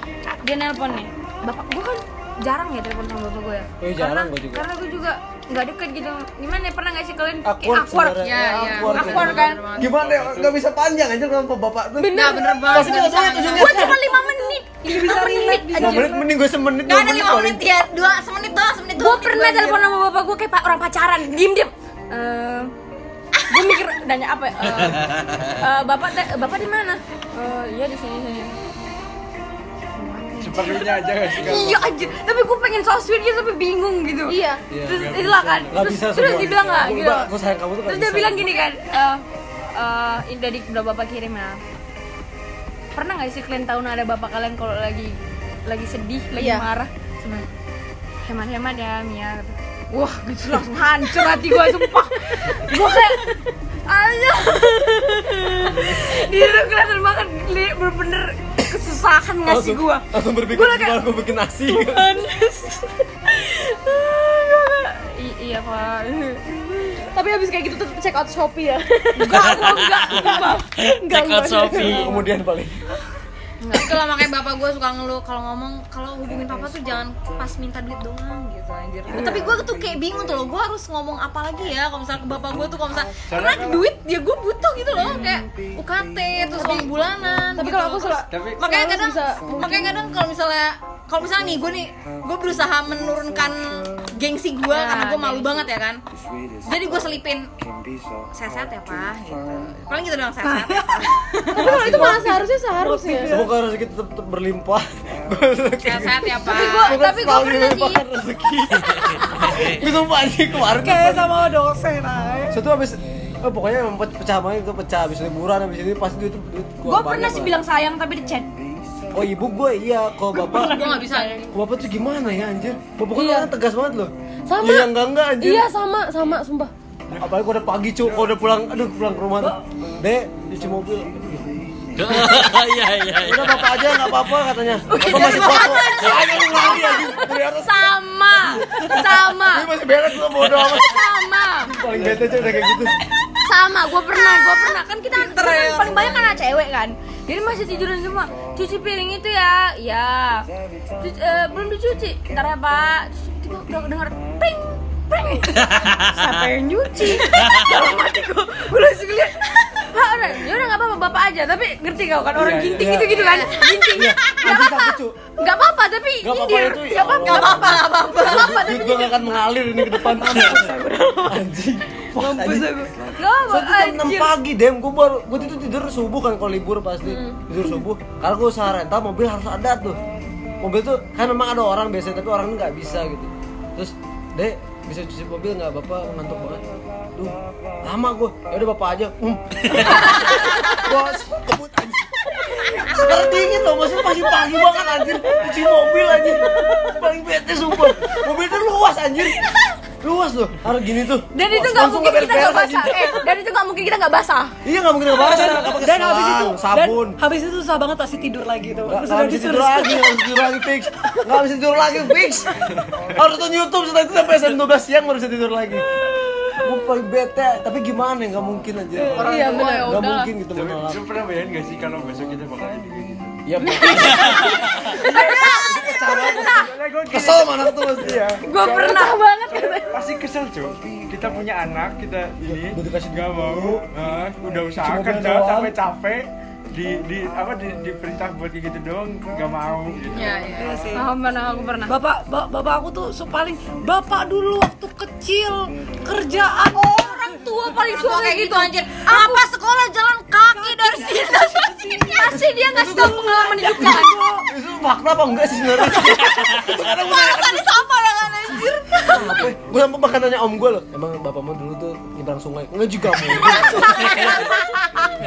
Dia nelpon nih Bapak gue kan jarang ya telepon sama bapak gue ya Eh, jarang gue juga. Karena gue juga nggak deket gitu Gimana ya, pernah gak sih kalian kayak Awkward awkward ya, sebenarnya. Ya, awkward, awkward. kan Gimana ya? Gak bisa panjang aja kenapa bapak tuh? bener bener Pasti nggak tahu tujuannya. Gue kan? cuma 5 menit 5 menit Lima menit, mending gue semenit Gak dua ada menit lima paling. menit ya, dua semenit doang, semenit Gue doang. pernah telepon sama bapak gue kayak pa- orang pacaran Diem-diem gue mikir nanya apa ya? Eh, eh, bapak teh- bapak di mana? Eh, iya di sini sini. seperlunya aja gak sih Kak? Iya aja, tapi gue pengen so sweet gitu tapi bingung gitu. Iya. Iya, Terus nggak itulah kan. Gak Terus bisa terus dia bilang nggak gitu. Gue sayang kamu tuh gak Terus dia bisa. bilang gini kan, eh eh, ini dari udah bapak kirim ya. Pernah nggak sih kalian tahu nah ada bapak kalian kalau lagi lagi sedih, lagi Iya. marah? Cuman, Hemat-hemat ya Mia. kata. Wah, gitu langsung hancur hati gue sumpah. Gue kayak aja. Dia udah kelihatan banget li- bener-bener kesusahan ngasih Langsung- gue. Langsung berpikir Gua udah gimana gue bikin nasi. I- iya pak. tapi habis kayak gitu tetap check out shopee ya Check out Shopee. Kemudian balik. Tapi kalau makanya bapak gue suka ngeluh kalau ngomong kalau hubungin papa tuh jangan pas minta duit doang gitu anjir. Iya. Tapi gue tuh kayak bingung tuh loh, gue harus ngomong apa lagi ya kalau misalnya ke bapak gue tuh kalau misalnya karena duit ya gue butuh gitu loh kayak UKT terus uang bulanan. tapi gitu kalau loh. aku Terus- sel- Tapi- makanya selalu kadang bisa makanya kadang kalau misalnya kalau misalnya nih gue nih gue berusaha menurunkan gengsi gue karena gue malu banget ya kan jadi gue selipin sehat ya pak gitu. paling gitu doang sehat tapi kalau itu malah seharusnya ya. seharusnya Eh, Semoga rezeki tetap tetap berlimpah. sehat ya pak Tapi gue pernah rezeki. Gue sumpah anjing kemarin. Kayak sama dosen aja. Satu abis eh, pokoknya emang pe- pecah banget itu pecah abis liburan abis ini pasti duit duit Gue pernah sih bilang sayang tapi di chat. oh ibu gue iya kok bapak gue nggak bisa bapak tuh gimana ya anjir bapak gue Iya. orang tegas banget loh Sama. iya enggak enggak anjir iya sama sama sumpah apalagi kalau udah pagi cuy kalau udah pulang aduh pulang ke rumah dek cuci mobil Iya iya. udah bapak aja nggak apa-apa katanya bapak masih foto Kayaknya lu lari anjing dari atas Sama, sama, Ini masih beres lo bodo amat sama. paling bete aja udah kayak gitu sama gue pernah gue pernah kan kita kan paling banyak kan anak cewek kan jadi masih tiduran semua cuci piring itu ya ya Cuci- eh, belum dicuci ntar ya pak terus tiba udah dengar ping ping siapa yang nyuci dalam hati gue gue langsung lihat Pak, udah, ya udah nggak apa-apa bapak aja, tapi ngerti kau kan orang Iya, ginting iya. gitu gitu kan, ginting Iya, nggak apa-apa, nggak apa-apa tapi Nggak apa-apa nyindir, itu, ya Iya, nggak apa-apa, nggak apa-apa, nggak apa-apa, nggak apa-apa, tapi Duit gue akan mengalir ini ke depan Anjing Mampus aku nggak Satu apa-apa, jam enam pagi dem, gue baru gue itu tidur subuh kan kalau libur pasti Hmm. tidur subuh. Karena gue usaha rental mobil harus ada tuh. Mobil tuh kan memang ada orang biasanya tapi orang nggak bisa gitu. Terus dek bisa cuci mobil nggak bapak ngantuk banget. Duh lama gue, ya udah bapak aja. Um. Bos kebut anjing. Sekarang dingin loh, maksudnya pagi-pagi banget anjir Cuci mobil anjir Paling bete sumpah Mobil tuh luas anjir Luas loh, harus gini tuh Dan itu Langsung nggak mungkin kita nggak beres-beres, anjing. basah. Eh, dan itu nggak mungkin kita nggak basah. Iya nggak mungkin nggak basah, nggak pakai dan habis itu selang, sabun. dan habis itu susah banget pasti tidur lagi tuh Nggak Terus nggak udah bisa disuruh- tidur lagi, nggak bisa tidur lagi fix, nggak bisa tidur lagi fix. Harus nonton YouTube setelah itu sampai jam 12 siang baru bisa tidur lagi. Gue paling bete, tapi gimana ya nggak mungkin aja. Orang Iya, bener, nggak udahlah. mungkin gitu Tapi menolak. lu pernah bayangin gak sih kalau besok kita bakal jadi kayak gitu? Ya mungkin. Kesel mana tuh pasti Iya. ya. Gue pernah banget. Pasti kesel cok. Kita punya anak, kita ini Udah Iya, dikasih nggak dulu. mau, eh, udah usaha Cuma kerja doang. capek-capek di di apa di, diperintah buat kayak gitu doang nggak mau gitu. Iya sih. Aku pernah, aku pernah. Bapak, ba- bapak aku tuh su- paling bapak dulu waktu kecil kerjaan orang Tua paling suka kayak gitu anjir. Apa sekolah jalan kaki dari sini? Pasti dia ngasih tau pengalaman hidupnya. kan. Itu makna apa enggak sih sebenarnya? Karena gue nanya, Tadi sama ya kan anjir. gue sampai bahkan nanya om gue loh, emang bapakmu dulu tuh nyebrang sungai? Enggak juga mungkin.